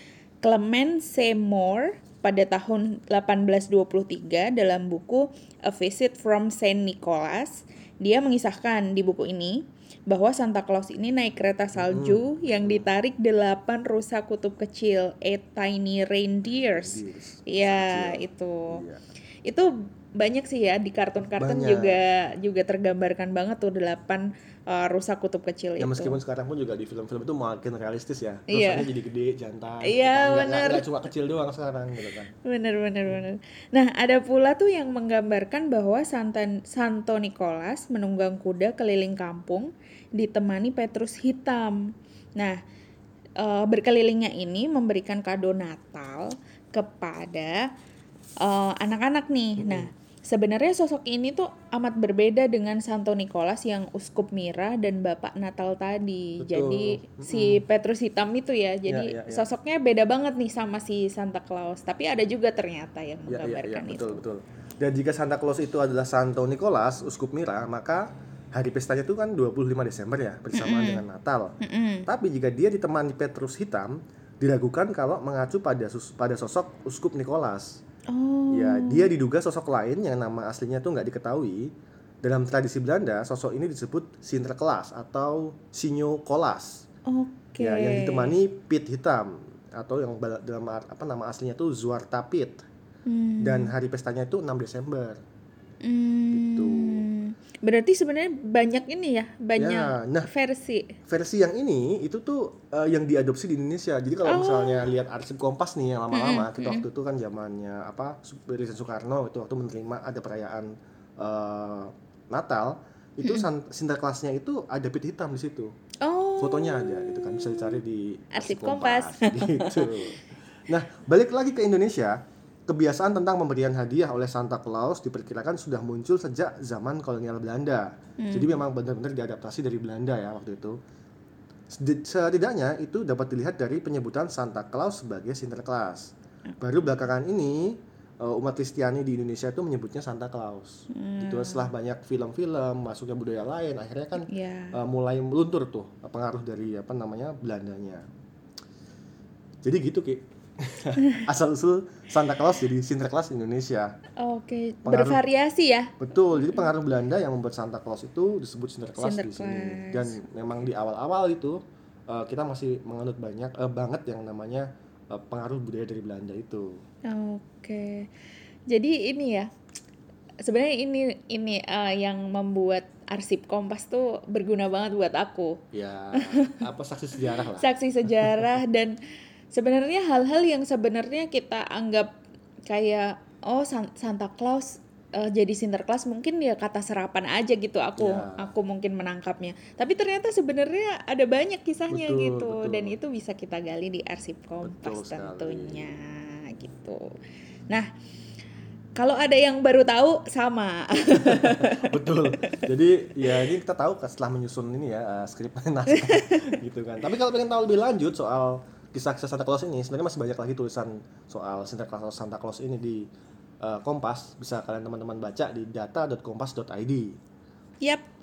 Clement Seymour pada tahun 1823 dalam buku A Visit from Saint Nicholas. Dia mengisahkan di buku ini bahwa Santa Claus ini naik kereta salju yang ditarik delapan rusa kutub kecil, eight tiny reindeers. Reindeers. Ya, Kecil. itu. Iya. Itu banyak sih ya di kartun-kartun juga juga tergambarkan banget tuh delapan uh, rusa kutub kecil Ya itu. meskipun sekarang pun juga di film-film itu makin realistis ya. Iya. Rusanya jadi gede, jantan. Iya, gitu kan. Nggak cuma kecil doang sekarang gitu kan. Bener bener bener. Nah ada pula tuh yang menggambarkan bahwa Santa, Santo Nicholas menunggang kuda keliling kampung ditemani Petrus hitam. Nah eh, berkelilingnya ini memberikan kado Natal kepada eh, anak-anak nih. Nah sebenarnya sosok ini tuh amat berbeda dengan Santo Nicholas yang uskup Mira dan Bapak Natal tadi. Betul. Jadi si Petrus hitam itu ya. Jadi Ya, ya, ya. sosoknya beda banget nih sama si Santa Claus. Tapi ada juga ternyata yang Ya, ya, ya, menggambarkan betul, itu. betul. Dan jika Santa Claus itu adalah Santo Nicholas, uskup Mira, maka hari pestanya itu kan 25 Desember ya, bersamaan dengan Natal. Mm-mm. Tapi jika dia ditemani Petrus hitam, diragukan kalau mengacu pada sus- pada sosok uskup Nicholas. Oh. Ya, dia diduga sosok lain yang nama aslinya tuh nggak diketahui Dalam tradisi Belanda, sosok ini disebut Sinterklaas atau Sinterklaas. Oke. Ya, yang ditemani pit hitam atau yang dalam apa nama aslinya itu Zwarte Piet. Hmm. Dan hari pestanya itu 6 Desember. Hmm. Gitu. Berarti sebenarnya banyak ini ya, banyak Ya, nah. versi. Versi yang ini itu tuh eh, yang diadopsi di Indonesia. Jadi kalau misalnya lihat arsip Kompas nih yang lama-lama, kita waktu itu kan zamannya apa Presiden Soekarno itu waktu menerima ada perayaan eh, Natal, itu san- Sinterklaasnya itu ada pit hitam di situ. Oh. Fotonya ada gitu kan bisa dicari di Arsip Kompas. gitu. Nah, balik lagi ke Indonesia, kebiasaan tentang pemberian hadiah oleh Santa Claus diperkirakan sudah muncul sejak zaman kolonial Belanda. Jadi memang benar-benar diadaptasi dari Belanda ya waktu itu. Setidaknya itu dapat dilihat dari penyebutan Santa Claus sebagai Sinterklaas. Baru belakangan ini eh, umat Kristiani di Indonesia itu menyebutnya Santa Claus. Gitu setelah banyak film-film masuknya budaya lain, akhirnya kan Ya. uh, mulai meluntur tuh pengaruh dari apa namanya Belandanya. Jadi gitu ki. Asal usul Santa Claus jadi Sinterklaas Indonesia. Oke, Pengaruh. bervariasi ya. Betul. Jadi pengaruh Belanda yang membuat Santa Claus itu disebut Sinterklaas di sini. Dan memang di awal-awal itu uh, kita masih menganut banyak uh, banget yang namanya uh, pengaruh budaya dari Belanda itu. Oke. Jadi ini ya. Sebenarnya ini ini eh, yang membuat arsip Kompas tuh berguna banget buat aku. Ya apa saksi sejarah lah. Saksi sejarah dan sebenarnya hal-hal yang sebenarnya kita anggap kayak oh San- Santa Claus eh, jadi Sinterklaas mungkin ya kata serapan aja gitu aku Ya. aku mungkin menangkapnya. Tapi ternyata sebenarnya ada banyak kisahnya Betul, gitu betul. dan itu bisa kita gali di arsip Kompas Betul sekali. tentunya gitu. Nah, kalau ada yang baru tahu sama. Betul. Jadi ya ini kita tahu setelah menyusun ini ya uh, skrip naskah gitu kan. Tapi kalau pengen tahu lebih lanjut soal kisah-kisah Santa Claus ini, sebenarnya masih banyak lagi tulisan soal Santa Claus Santa Claus ini di uh, Kompas. Bisa kalian teman-teman baca di data.kompas.id. Yap,